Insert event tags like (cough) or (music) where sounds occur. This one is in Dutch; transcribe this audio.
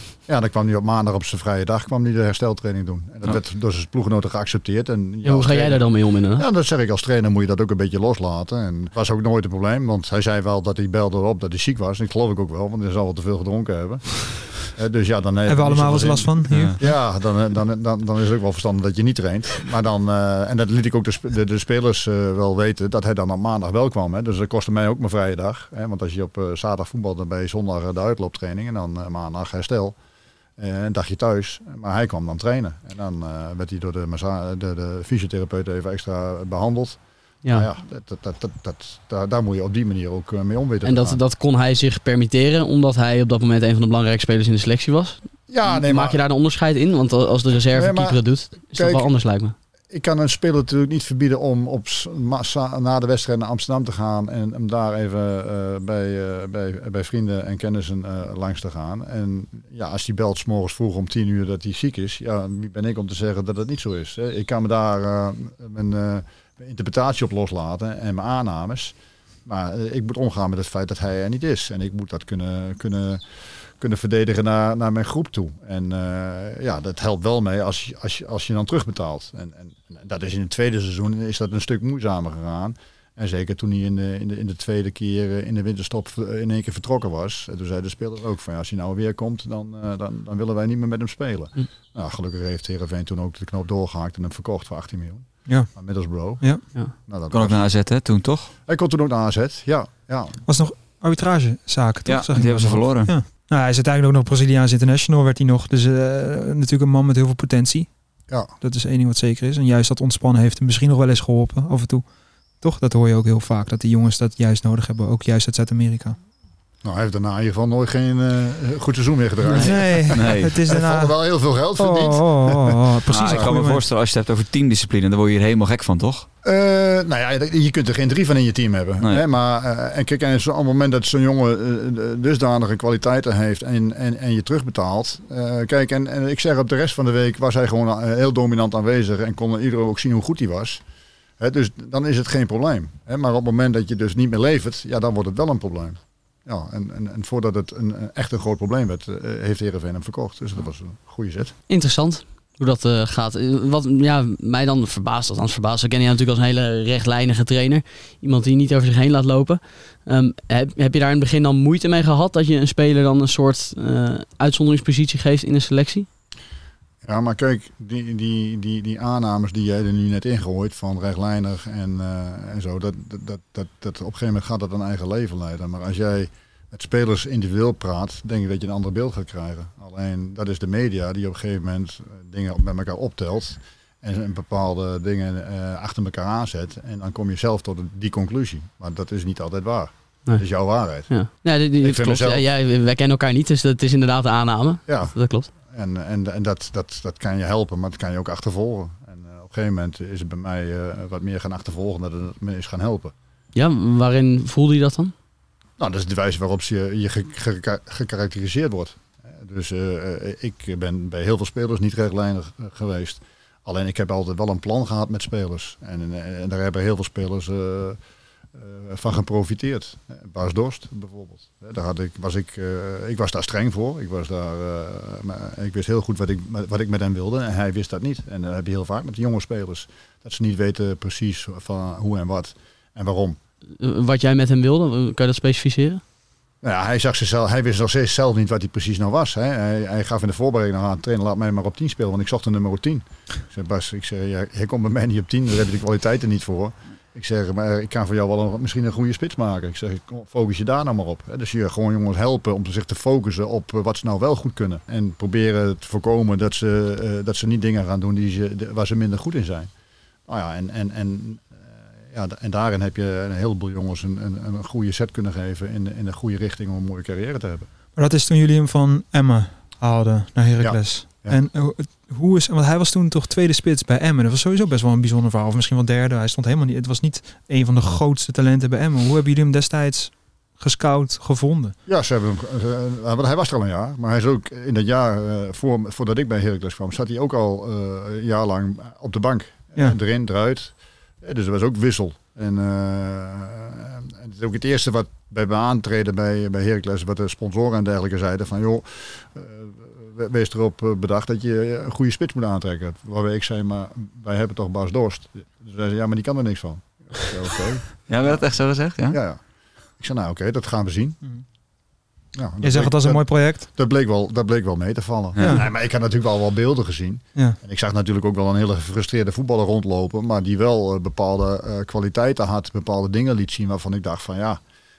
Ja, dan kwam hij op maandag op zijn vrije dag kwam hij de hersteltraining doen. En dat ja. werd door zijn ploeggenoten geaccepteerd. En ja, hoe ga jij daar dan mee om? Inderdaad? Ja, dat zeg ik als trainer moet je dat ook een beetje loslaten. En het was ook nooit een probleem, want hij zei wel dat hij belde op dat hij ziek was. En dat geloof ik ook wel, want hij zal wel te veel gedronken hebben. Uh, (laughs) dus ja, dan hebben we allemaal wel eens last van hier. Ja, dan, dan, dan, dan is het ook wel verstandig dat je niet traint. Maar dan, uh, en dat liet ik ook de, de, de spelers uh, wel weten, dat hij dan op maandag wel kwam. Hè. Dus dat kostte mij ook mijn vrije dag. Hè. Want als je op zaterdag voetbalt, dan ben je zondag de uitlooptraining en dan maandag herstel. Uh, een dagje thuis, maar hij kwam dan trainen. En dan uh, werd hij door de, de, de fysiotherapeut even extra behandeld. Ja. Nou ja, dat, dat, dat, dat, daar, daar moet je op die manier ook mee om weten En dat, dat kon hij zich permitteren, omdat hij op dat moment een van de belangrijke spelers in de selectie was? Ja, nee, Maak maar je daar een onderscheid in? Want als de reservekeeper Nee, maar- het doet, is dat kijk, wel anders lijkt me. Ik kan een speler natuurlijk niet verbieden om op na de wedstrijd naar Amsterdam te gaan en hem daar even eh, bij, eh, bij, bij vrienden en kennissen eh, langs te gaan. En ja, als die belt morgens vroeg om tien uur dat hij ziek is, ja, wie ben ik om te zeggen dat het niet zo is. Hè? Ik kan me daar mijn, interpretatie op loslaten en mijn aannames. Maar ik moet omgaan met het feit dat hij er niet is. En ik moet dat kunnen, kunnen, kunnen verdedigen naar, naar mijn groep toe. En eh, ja, dat helpt wel mee als je, als je, als je dan terugbetaalt. En, en, en dat is in het tweede seizoen is dat een stuk moeizamer gegaan. En zeker toen hij in de, in de, in de tweede keer eh, in de winterstop eh, in één keer vertrokken was. En toen zei de speler ook van ja, als hij nou weer komt, dan, eh, dan, dan willen wij niet meer met hem spelen. Hm. Nou, gelukkig heeft Heerenveen toen ook de knoop doorgehaakt en hem verkocht voor 18 miljoen. Ja. Maar Middlesbrough. Ja. Ja. Nou, dat Kon ook naar AZ hè, toen toch? Hij kon toen ook naar AZ, ja. ja. Was nog arbitragezaken, toch? Ja, die hebben ze verloren. Ja. Nou, hij is uiteindelijk ook nog Braziliaans international, werd hij nog. Dus eh, natuurlijk een man met heel veel potentie. Ja. Dat is één ding wat zeker is. En juist dat ontspannen heeft hem misschien nog wel eens geholpen, af en toe. Toch? Dat hoor je ook heel vaak, dat die jongens dat juist nodig hebben. Ook juist uit Zuid-Amerika. Nou, hij heeft daarna in ieder geval nooit geen eh, goed seizoen meer gedraaid. Nee, Nee. (laughs) het is Hij daarna... wel heel veel geld Oh, verdiend. oh, oh, oh. Precies. Ah, een ik kan me voorstellen, als je het hebt over teamdiscipline, dan word je hier helemaal gek van, toch? Eh, nou ja, je kunt er geen drie van in je team hebben. Nee. Hè? Maar, eh, en kijk, en zo- op het moment dat zo'n jongen dusdanige kwaliteiten heeft en, en, en je terugbetaalt. eh, kijk, en, en ik zeg op de rest van de week was hij gewoon heel dominant aanwezig en kon iedereen ook zien hoe goed hij was. Hè, dus dan is het geen probleem. Hè? Maar op het moment dat je dus niet meer levert, ja, dan wordt het wel een probleem. Ja, en, en, en voordat het een, een- echt een groot probleem werd, eh, heeft Heerenveen hem verkocht. Dus dat was een goede zet. Interessant hoe dat eh, gaat. Eh, Wat ja, mij dan verbaast, althans verbaast. We kennen je natuurlijk als een hele rechtlijnige trainer. Iemand die niet over zich heen laat lopen. Ehm, heb, heb je daar in het begin dan moeite mee gehad dat je een speler dan een soort eh, uitzonderingspositie geeft in de selectie? Ja, maar kijk, die, die, die, die aannames die jij er nu net ingooit van rechtlijnig en, eh, en zo, dat, dat, dat, dat, op een gegeven moment gaat dat een eigen leven leiden. Maar als jij met spelers individueel praat, denk ik dat je een ander beeld gaat krijgen. Alleen dat is de media die op een gegeven moment eh, dingen met elkaar optelt en een bepaalde dingen eh, achter elkaar aanzet. En dan kom je zelf tot die conclusie. Maar dat is niet altijd waar. Nee. Dat is jouw waarheid. Ja, ja vind klopt. mezelf- Ja, ja, wij kennen elkaar niet, dus dat is inderdaad de aanname. Ja, Dat klopt. En, en, en dat, dat, dat kan je helpen, maar dat kan je ook achtervolgen. En eh, op een gegeven moment is het bij mij eh, wat meer gaan achtervolgen dan het me is gaan helpen. Ja, waarin voelde je dat dan? Nou, dat is de wijze waarop je, je ge- ge- gekarakteriseerd wordt. Dus eh, ik ben bij heel veel spelers niet rechtlijnig geweest. Alleen ik heb altijd wel een plan gehad met spelers. En, eh, en daar hebben heel veel spelers van geprofiteerd. Eh, Bas Dorst bijvoorbeeld. Eh, Daar had ik, was ik, eh, ik was daar streng voor. Ik, was daar, eh, maar ik wist heel goed wat ik, wat ik met hem wilde. En hij wist dat niet. En dat heb je heel vaak met jonge spelers. Dat ze niet weten precies van hoe en wat en waarom. Eh, Wat jij met hem wilde, kan je dat specificeren? Nou ja, hij, zag zichzelf, hij wist nog steeds zelf niet wat hij precies nou was. Hè. Hij, hij gaf in de voorbereiding nog aan, trainer laat mij maar op 10 spelen, want ik zocht een nummer 10. Ik zei, Bas, ik zeg, ja, jij komt bij mij niet op 10, daar heb je de kwaliteiten niet voor. Ik zeg, maar ik kan voor jou wel een, misschien een goede spits maken. Ik zeg, focus je daar nou maar op. Dus je gewoon jongens helpen om zich te focussen op eh, wat ze nou wel goed kunnen. En proberen te voorkomen dat ze, eh, dat ze niet dingen gaan doen die ze, waar ze minder goed in zijn. Nou ja, en, en, en, eh, ja, en daarin heb je een heleboel jongens een, een, een goede set kunnen geven in, in de goede richting om een mooie carrière te hebben. Maar dat is toen jullie hem van Emma haalden naar Heracles. Ja. En eh, hoe is, want hij was toen toch tweede spits bij Emmen. Dat was sowieso best wel een bijzonder verhaal. Of misschien wel derde. Hij stond helemaal niet. Het was niet een van de grootste talenten bij Emmen. Hoe hebben jullie hem destijds gescout, gevonden? Ja, ze hebben hem, want hij was er al een jaar. Maar hij is ook in dat jaar, voor, voordat ik bij Heracles kwam, zat hij ook al een jaar lang op de bank. Ja. Eh, erin, eruit. Dus er was ook wissel. En, en het is ook het eerste wat bij mijn aantreden bij, bij Heracles, wat de sponsoren en dergelijke zeiden van joh, wees erop eh, bedacht dat je een goede spits moet aantrekken. Waarbij ik zei, maar wij hebben toch Bas Dorst. Dus hij zei, ja, maar die kan er niks van. Zei, oké. (laughs) Ja, werd dat echt zo gezegd? Ja? Ja, ja. Ik zei, nou oké, dat gaan we zien. Mhm. Ja, dat Je bleek- zegt het als een dat- mooi project. Dat bleek wel, dat bleek wel mee te vallen. Ja. Nee, maar ik had natuurlijk al wel beelden gezien. Ja. En ik zag natuurlijk ook wel een hele gefrustreerde voetballer rondlopen. Maar die wel eh, bepaalde eh, kwaliteiten had. Bepaalde dingen liet zien waarvan ik dacht van ja.